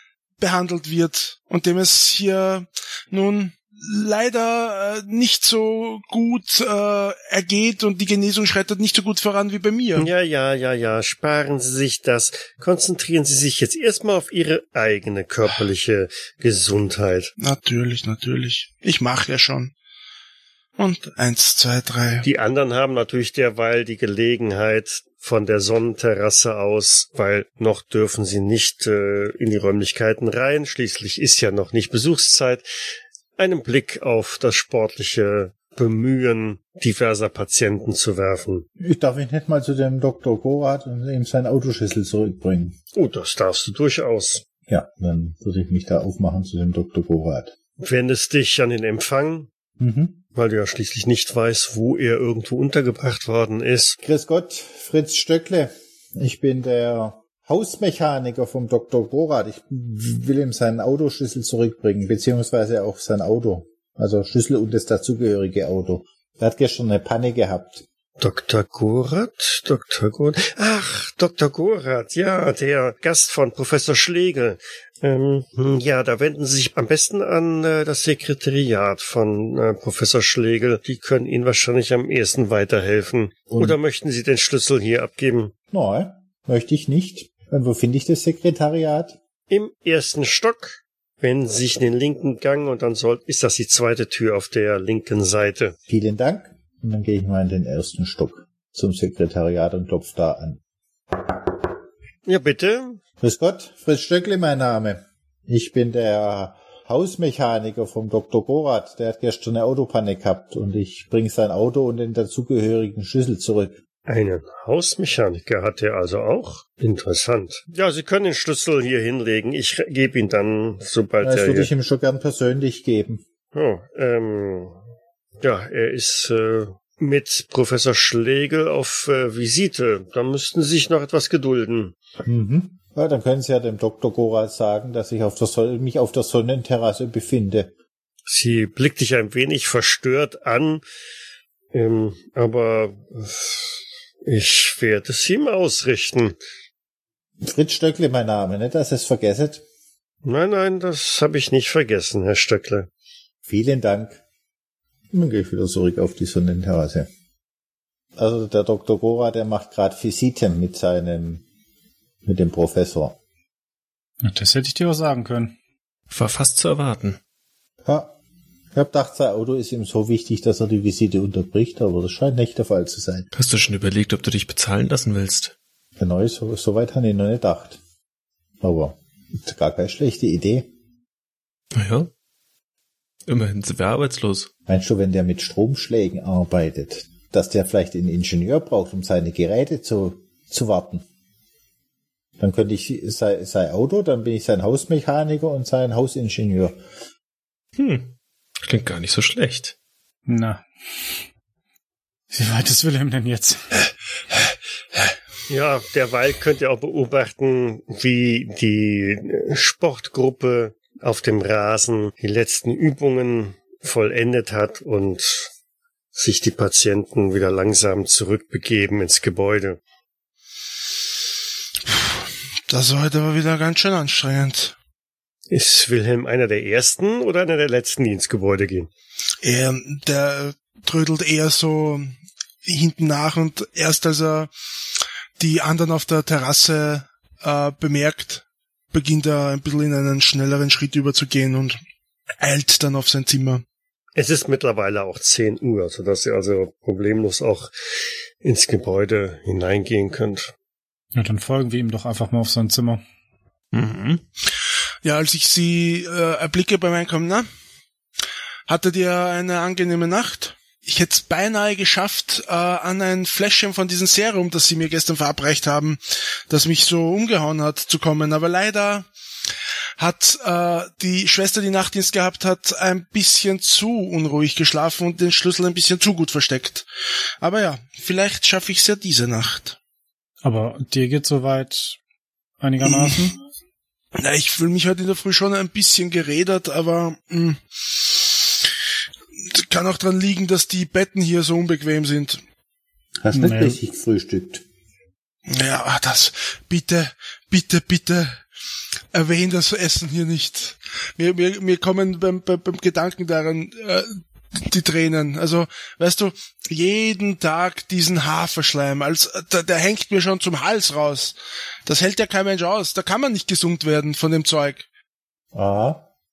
behandelt wird und dem es hier nun leider äh, nicht so gut äh, ergeht und die Genesung schreitet nicht so gut voran wie bei mir. Ja, ja, ja, ja. Sparen Sie sich das. Konzentrieren Sie sich jetzt erstmal auf Ihre eigene körperliche Gesundheit. Natürlich, natürlich. Ich mache ja schon. Und eins, zwei, drei. Die anderen haben natürlich derweil die Gelegenheit von der Sonnenterrasse aus, weil noch dürfen sie nicht äh, in die Räumlichkeiten rein. Schließlich ist ja noch nicht Besuchszeit. Einen Blick auf das sportliche Bemühen diverser Patienten zu werfen. Ich darf mich nicht mal zu dem Dr. Gorath und ihm seinen Autoschlüssel zurückbringen. Oh, das darfst du durchaus. Ja, dann würde ich mich da aufmachen zu dem Dr. Gorath. Wendest dich an den Empfang, Mhm. weil du ja schließlich nicht weißt, wo er irgendwo untergebracht worden ist. Grüß Gott, Fritz Stöckle. Ich bin der Hausmechaniker vom Dr. Gorath. Ich will ihm seinen Autoschlüssel zurückbringen, beziehungsweise auch sein Auto. Also Schlüssel und das dazugehörige Auto. Er hat gestern eine Panne gehabt. Dr. Gorath? Dr. Gorath? Ach, Dr. Gorath, ja, der Gast von Professor Schlegel. Ähm, hm, ja, da wenden Sie sich am besten an äh, das Sekretariat von äh, Professor Schlegel. Die können Ihnen wahrscheinlich am ehesten weiterhelfen. Und- Oder möchten Sie den Schlüssel hier abgeben? Nein, möchte ich nicht. Und wo finde ich das Sekretariat? Im ersten Stock. Wenn Sie sich in den linken Gang und dann soll, ist das die zweite Tür auf der linken Seite. Vielen Dank. Und dann gehe ich mal in den ersten Stock zum Sekretariat und klopfe da an. Ja, bitte. Grüß Gott, Fritz Stöckle mein Name. Ich bin der Hausmechaniker vom Dr. Gorath. Der hat gestern eine Autopanne gehabt und ich bringe sein Auto und den dazugehörigen Schlüssel zurück. Einen Hausmechaniker hat er also auch? Interessant. Ja, Sie können den Schlüssel hier hinlegen. Ich gebe ihn dann, sobald Das er würde ich ihm schon gern persönlich geben. Oh, ähm, ja, er ist äh, mit Professor Schlegel auf äh, Visite. Da müssten Sie sich noch etwas gedulden. Mhm. Ja, dann können Sie ja dem Dr. Gorath sagen, dass ich auf der Son mich auf der Sonnenterrasse befinde. Sie blickt dich ein wenig verstört an, ähm, aber ich werde es ihm ausrichten. Fritz Stöckle mein Name, nicht, dass ihr es vergesset. Nein, nein, das habe ich nicht vergessen, Herr Stöckle. Vielen Dank. Dann gehe ich wieder zurück auf die Sonnenterrasse. Also der Dr. Gora, der macht gerade Visiten mit seinem, mit dem Professor. Das hätte ich dir auch sagen können. War fast zu erwarten. Ja, ich hab gedacht, sein Auto ist ihm so wichtig, dass er die Visite unterbricht, aber das scheint nicht der Fall zu sein. Hast du schon überlegt, ob du dich bezahlen lassen willst? Genau, so, so weit habe ich noch nicht gedacht. Aber ist gar keine schlechte Idee. Naja. Immerhin sind wir arbeitslos. Meinst du, wenn der mit Stromschlägen arbeitet, dass der vielleicht einen Ingenieur braucht, um seine Geräte zu, zu warten? Dann könnte ich sein, sein Auto, dann bin ich sein Hausmechaniker und sein Hausingenieur. Hm. Klingt gar nicht so schlecht. Na. Wie weit ist Wilhelm denn jetzt? Ja, derweil könnt ihr auch beobachten, wie die Sportgruppe auf dem Rasen die letzten Übungen vollendet hat und sich die Patienten wieder langsam zurückbegeben ins Gebäude. Das war heute aber wieder ganz schön anstrengend. Ist Wilhelm einer der ersten oder einer der letzten, die ins Gebäude gehen? Er, der trödelt eher so hinten nach und erst als er die anderen auf der Terrasse äh, bemerkt, beginnt er ein bisschen in einen schnelleren Schritt überzugehen und eilt dann auf sein Zimmer. Es ist mittlerweile auch 10 Uhr, sodass ihr also problemlos auch ins Gebäude hineingehen könnt. Ja, dann folgen wir ihm doch einfach mal auf sein Zimmer. Mhm. Ja, als ich sie äh, erblicke beim Einkommen, na? Hattet ihr eine angenehme Nacht? Ich hätte es beinahe geschafft, äh, an ein Fläschchen von diesem Serum, das sie mir gestern verabreicht haben, das mich so umgehauen hat, zu kommen. Aber leider hat äh, die Schwester, die Nachtdienst gehabt hat, ein bisschen zu unruhig geschlafen und den Schlüssel ein bisschen zu gut versteckt. Aber ja, vielleicht schaffe ich es ja diese Nacht. Aber dir geht soweit einigermaßen? Na, ich fühle mich heute in der Früh schon ein bisschen gerädert, aber mh, kann auch dran liegen, dass die Betten hier so unbequem sind. Hast nicht Nee. richtig gefrühstückt. Ja, das, bitte, bitte, bitte, erwähn das Essen hier nicht. Mir, mir, mir kommen beim, beim, beim Gedanken daran äh, die Tränen. Also, weißt du, jeden Tag diesen Haferschleim, als der, der hängt mir schon zum Hals raus. Das hält ja kein Mensch aus. Da kann man nicht gesund werden von dem Zeug. Aha.